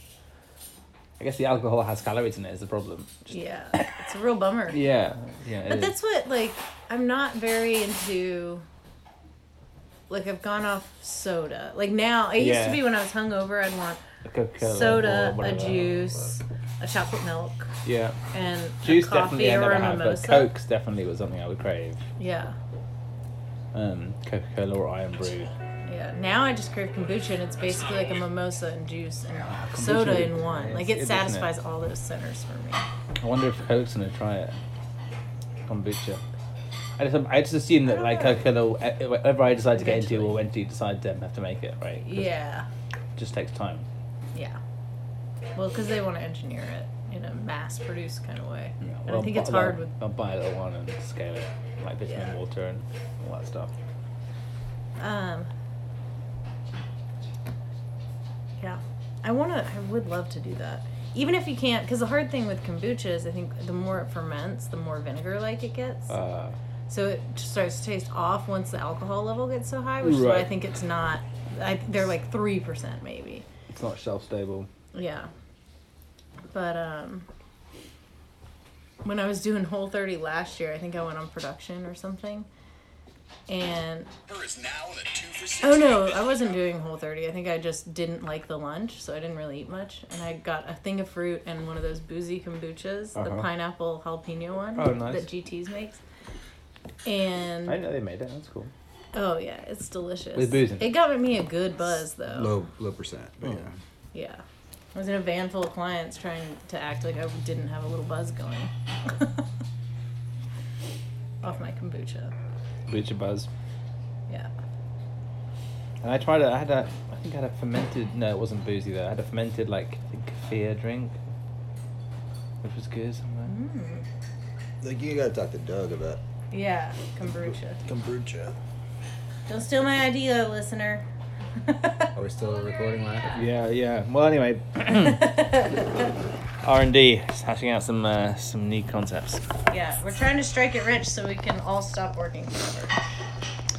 I guess the alcohol has calories in it. Is the problem? Just- Yeah. It's a real bummer. yeah. Yeah. it But is. that's what like I'm not very into. Like I've gone off soda. Like now, it used Yeah. to be when I was hungover, I'd want A Coca-Cola soda, or a whatever. juice, a chocolate milk, Yeah. and Juice a definitely coffee I or never a had, but mimosa. Cokes definitely was something I would crave. Yeah, um, Coca Cola or Iron Brew. yeah. Now I just crave kombucha, and it's basically like a mimosa and juice and kombucha soda is in one. nice. Like It it is satisfies all those centers for me. I wonder if Coke's gonna try it. Kombucha. I just, I just assume that like Coca Cola, whatever I decide to get into or when do you decide them have to make it right. 'Cause Yeah, It just takes time. yeah. Well, because they want to engineer it in a mass-produced kind of way, Yeah, and well, I think I'll it's buy- hard with I'll buy a little one and scale it, like vitamin Yeah. water and all that stuff. Um. Yeah, I wanna. I would love to do that. Even if you can't, because the hard thing with kombucha is, I think the more it ferments, the more vinegar-like it gets. Uh, so it just starts to taste off once the alcohol level gets so high, which is why I Right. think it's not. I they're like three percent maybe. it's not shelf stable. Yeah. But um when I was doing Whole 30 last year, I think I went on production or something. And Oh no, I wasn't doing Whole 30. I think I just didn't like the lunch, so I didn't really eat much. And I got a thing of fruit and one of those boozy kombuchas, the Uh-huh. pineapple jalapeno one Oh, nice. that GT's makes. I didn't And know they made it. That's cool. oh yeah, it's delicious. With booze in it. it got me a good buzz though. Low, low percent. But yeah. Yeah. I was in a van full of clients trying to act like I didn't have a little buzz going. Off my kombucha. Kombucha buzz. Yeah. And I tried it. I had a. I think I had a fermented. No, it wasn't boozy though. I had a fermented like I think kefir drink, which was good. Something Like you gotta talk to Doug about Yeah, kombucha. kombucha. Don't steal my idea, listener. Are we still recording live? like. Yeah, yeah. Well, anyway, yeah, R and D, hashing out some uh, some new concepts. we're trying to strike it rich so we can all stop working forever.